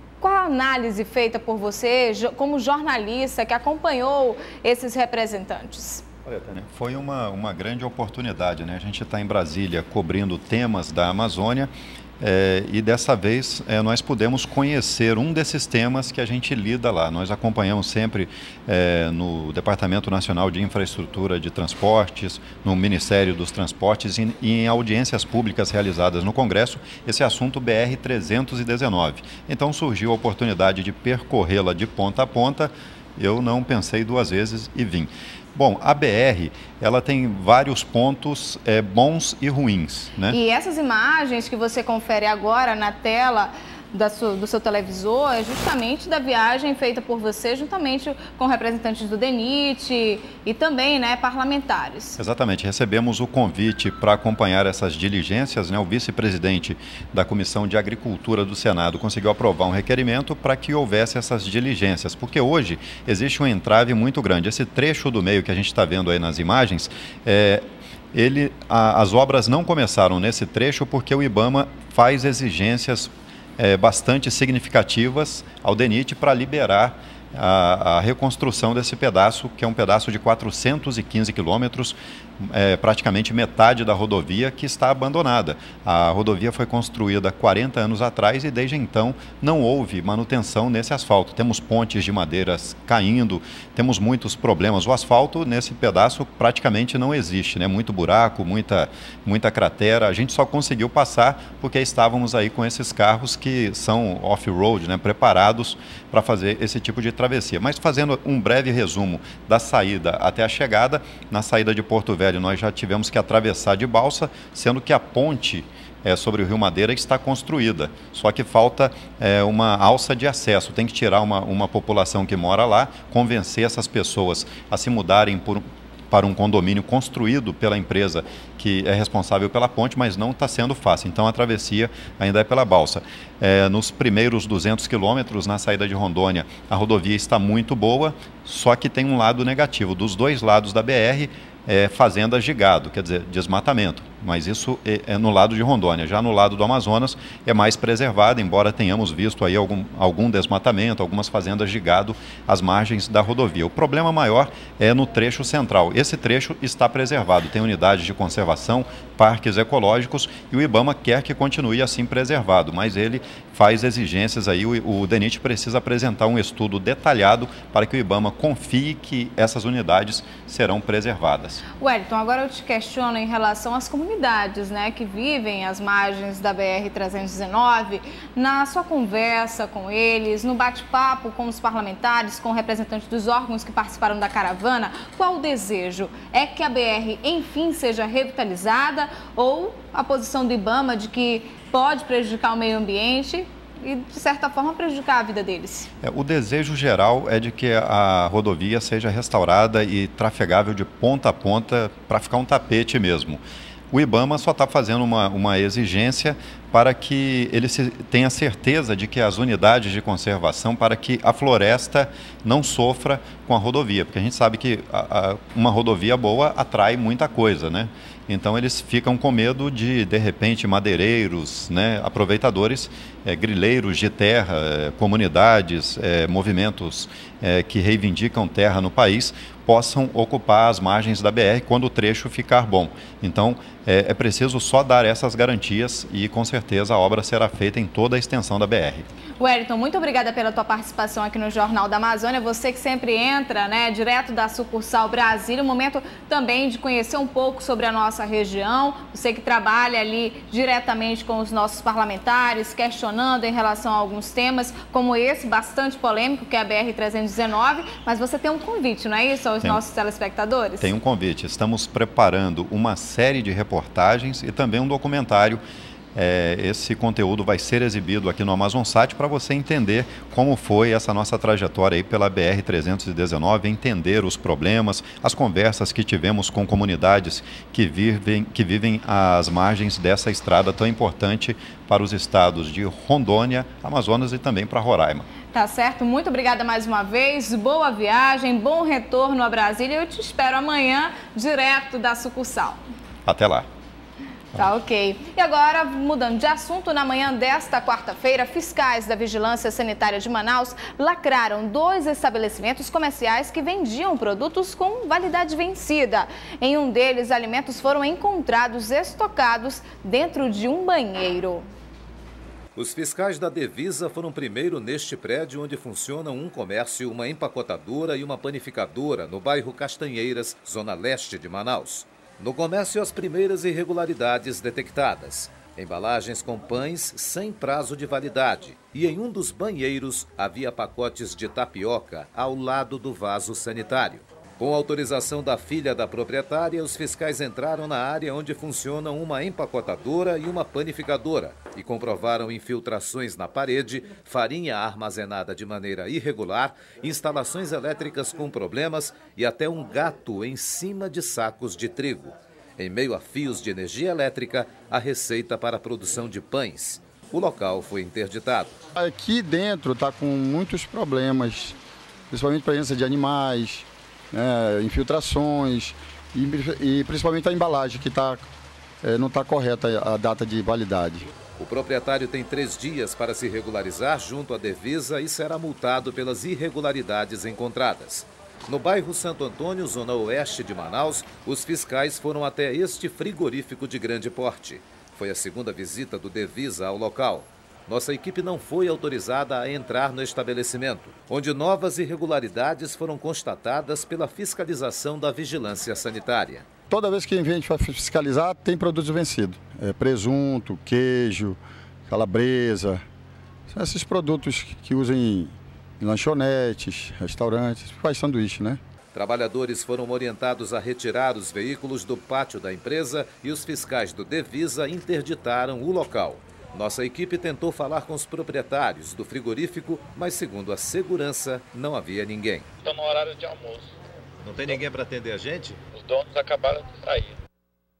Qual a análise feita por você, como jornalista que acompanhou esses representantes? Foi uma, uma grande oportunidade, né? A gente está em Brasília cobrindo temas da Amazônia é, e dessa vez é, nós pudemos conhecer um desses temas que a gente lida lá. Nós acompanhamos sempre é, no Departamento Nacional de Infraestrutura de Transportes, no Ministério dos Transportes e, e em audiências públicas realizadas no Congresso, esse assunto BR-319. Então surgiu a oportunidade de percorrê-la de ponta a ponta. Eu não pensei duas vezes e vim. Bom, a BR ela tem vários pontos é, bons e ruins, né? E essas imagens que você confere agora na tela sua, do seu televisor é justamente da viagem feita por você, juntamente com representantes do DENIT e também né, parlamentares. Exatamente. Recebemos o convite para acompanhar essas diligências. Né? O vice-presidente da Comissão de Agricultura do Senado conseguiu aprovar um requerimento para que houvesse essas diligências, porque hoje existe um entrave muito grande. Esse trecho do meio que a gente está vendo aí nas imagens é, ele, a, as obras não começaram nesse trecho porque o IBAMA faz exigências é, bastante significativas ao DENIT para liberar a, a, reconstrução desse pedaço, que é um pedaço de 415 quilômetros, é, praticamente metade da rodovia que está abandonada. A rodovia foi construída 40 anos atrás e desde então não houve manutenção nesse asfalto. Temos pontes de madeiras caindo, temos muitos problemas. O asfalto nesse pedaço praticamente não existe, né? Muito buraco, muita, muita cratera. A gente só conseguiu passar porque estávamos aí com esses carros que são off-road, né? preparados para fazer esse tipo de travessia. Mas fazendo um breve resumo da saída até a chegada, na saída de Porto Velho nós já tivemos que atravessar de balsa, sendo que a ponte é, sobre o Rio Madeira está construída. Só que falta é, uma alça de acesso. Tem que tirar uma, uma população que mora lá, convencer essas pessoas a se mudarem por, para um condomínio construído pela empresa que é responsável pela ponte, mas não está sendo fácil. Então a travessia ainda é pela balsa. É, nos primeiros 200 quilômetros, na saída de Rondônia, a rodovia está muito boa, só que tem um lado negativo. Dos dois lados da BR, é, fazendas de gado, quer dizer, desmatamento. Mas isso é, é, no lado de Rondônia. Já no lado do Amazonas é mais preservado, embora tenhamos visto aí algum, algum desmatamento, algumas fazendas de gado às margens da rodovia. O problema maior é no trecho central. Esse trecho está preservado, tem unidades de conservação, parques ecológicos e o IBAMA quer que continue assim preservado, mas ele faz exigências aí, o, o DENIT precisa apresentar um estudo detalhado para que o IBAMA confie que essas unidades serão preservadas. Wellington, agora eu te questiono em relação às comunidades né, que vivem às margens da BR-319. Na sua conversa com eles, no bate-papo com os parlamentares, com representantes dos órgãos que participaram da caravana, qual o desejo? É que a BR, enfim, seja revitalizada ou a posição do IBAMA de que pode prejudicar o meio ambiente e, de certa forma, prejudicar a vida deles. É, o desejo geral é de que a rodovia seja restaurada e trafegável de ponta a ponta para ficar um tapete mesmo. O IBAMA só está fazendo uma, uma exigência para que ele se, tenha certeza de que as unidades de conservação, para que a floresta não sofra com a rodovia, porque a gente sabe que a, a, uma rodovia boa atrai muita coisa, né? Então eles ficam com medo de, de repente, madeireiros, né, aproveitadores, é, grileiros de terra, é, comunidades, é, movimentos que reivindicam terra no país, possam ocupar as margens da BR quando o trecho ficar bom. Então é, é preciso só dar essas garantias e com certeza a obra será feita em toda a extensão da BR. Wellington, muito obrigada pela tua participação aqui no Jornal da Amazônia. Você que sempre entra, né, direto da sucursal Brasília, um momento também de conhecer um pouco sobre a nossa região. Você que trabalha ali diretamente com os nossos parlamentares, questionando em relação a alguns temas, como esse, bastante polêmico, que é a BR-319. Mas você tem um convite, não é isso, aos tem, nossos telespectadores? Tem um convite. Estamos preparando uma série de reportagens e também um documentário é, esse conteúdo vai ser exibido aqui no Amazon Site para você entender como foi essa nossa trajetória aí pela BR-319, entender os problemas, as conversas que tivemos com comunidades que vivem, que vivem às margens dessa estrada tão importante para os estados de Rondônia, Amazonas e também para Roraima. Tá certo, muito obrigada mais uma vez, boa viagem, bom retorno a Brasília. Eu te espero amanhã direto da sucursal. Até lá. Tá ok. E agora, mudando de assunto, na manhã desta quarta-feira, fiscais da Vigilância Sanitária de Manaus lacraram dois estabelecimentos comerciais que vendiam produtos com validade vencida. Em um deles, alimentos foram encontrados estocados dentro de um banheiro. Os fiscais da Devisa foram primeiro neste prédio onde funcionam um comércio, uma empacotadora e uma panificadora no bairro Castanheiras, zona leste de Manaus. No comércio, as primeiras irregularidades detectadas. Embalagens com pães sem prazo de validade. E em um dos banheiros havia pacotes de tapioca ao lado do vaso sanitário. Com autorização da filha da proprietária, os fiscais entraram na área onde funcionam uma empacotadora e uma panificadora e comprovaram infiltrações na parede, farinha armazenada de maneira irregular, instalações elétricas com problemas e até um gato em cima de sacos de trigo. Em meio a fios de energia elétrica, a receita para a produção de pães. O local foi interditado. Aqui dentro está com muitos problemas, principalmente presença de animais, né, infiltrações e, e, principalmente a embalagem que tá, é, não está correta a data de validade. O proprietário tem três dias para se regularizar junto à Devisa e será multado pelas irregularidades encontradas. No bairro Santo Antônio, zona oeste de Manaus, os fiscais foram até este frigorífico de grande porte. Foi a segunda visita do Devisa ao local. Nossa equipe não foi autorizada a entrar no estabelecimento, onde novas irregularidades foram constatadas pela fiscalização da vigilância sanitária. Toda vez que a gente vai fiscalizar, tem produtos vencidos. É, presunto, queijo, calabresa. São esses produtos que usam em, em lanchonetes, restaurantes, faz sanduíche, né? Trabalhadores foram orientados a retirar os veículos do pátio da empresa e os fiscais do Devisa interditaram o local. Nossa equipe tentou falar com os proprietários do frigorífico, mas, segundo a segurança, não havia ninguém. Estão no horário de almoço. Não tem ninguém para atender a gente? Os donos acabaram de sair.